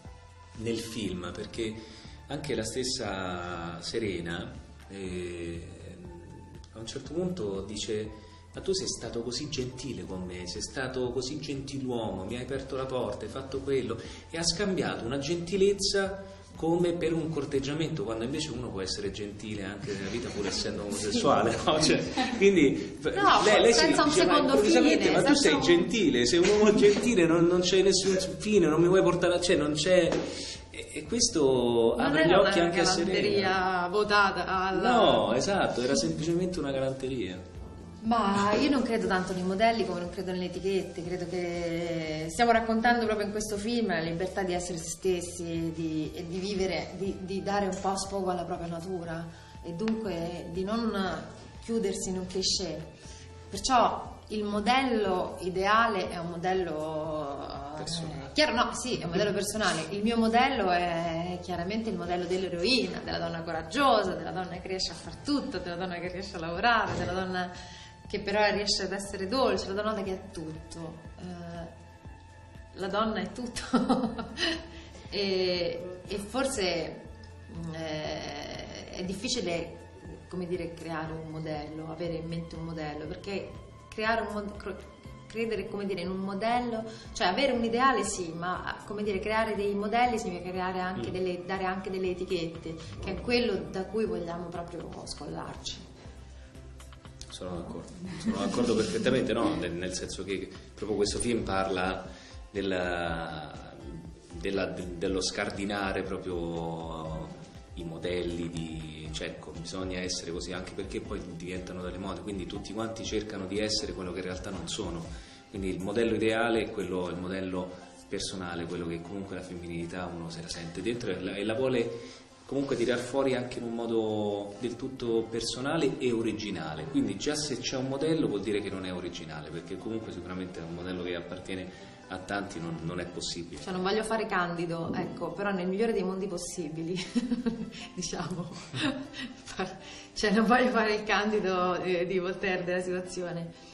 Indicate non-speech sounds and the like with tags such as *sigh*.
nel film perché anche la stessa Serena eh, a un certo punto dice ma tu sei stato così gentile con me, sei stato così gentiluomo, mi hai aperto la porta, hai fatto quello e ha scambiato una gentilezza come per un corteggiamento, quando invece uno può essere gentile anche nella vita pur essendo omosessuale. No? Cioè, quindi no, lei, lei si dice, ma, fine, ma tu sei gentile, sei un uomo gentile, non, non, c'è nessun fine, non mi vuoi portare a cena, non c'è... E, e questo non apre gli occhi anche a Serena. Non era una galanteria votata alla... No, esatto, era semplicemente una galanteria. Ma io non credo tanto nei modelli come non credo nelle etichette, credo che stiamo raccontando proprio in questo film la libertà di essere se stessi di, e di vivere, di, di, dare un po' sfogo alla propria natura e dunque di non chiudersi in un cliché. Perciò il modello ideale è un modello personale. Eh, chiaro, no, sì, è un modello personale. Il mio modello è chiaramente il modello dell'eroina, della donna coraggiosa, della donna che riesce a far tutto, della donna che riesce a lavorare, della donna che però riesce ad essere dolce, la donna che è tutto. Eh, la donna è tutto. *laughs* e, e, forse eh, è difficile, come dire, creare un modello, avere in mente un modello, perché creare un modello credere come dire, in un modello, cioè avere un ideale sì, ma come dire, creare dei modelli significa anche mm. delle, dare anche delle etichette, che è quello da cui vogliamo proprio scollarci. Sono d'accordo, sono d'accordo perfettamente, no? nel, nel, senso che proprio questo film parla della, della, dello scardinare proprio i modelli di, cioè ecco, bisogna essere così anche perché poi diventano delle mode, quindi tutti quanti cercano di essere quello che in realtà non sono, quindi il modello ideale è quello, il modello personale, quello che comunque la femminilità uno se la sente dentro e la, e la vuole comunque tirar fuori anche in un modo del tutto personale e originale. Quindi già se c'è un modello vuol dire che non è originale, perché comunque sicuramente è un modello che appartiene a tanti non, non è possibile. Cioè non voglio fare candido, ecco, però nel migliore dei mondi possibili, *laughs* diciamo, *laughs* cioè non voglio fare il candido eh, di Voltaire della situazione,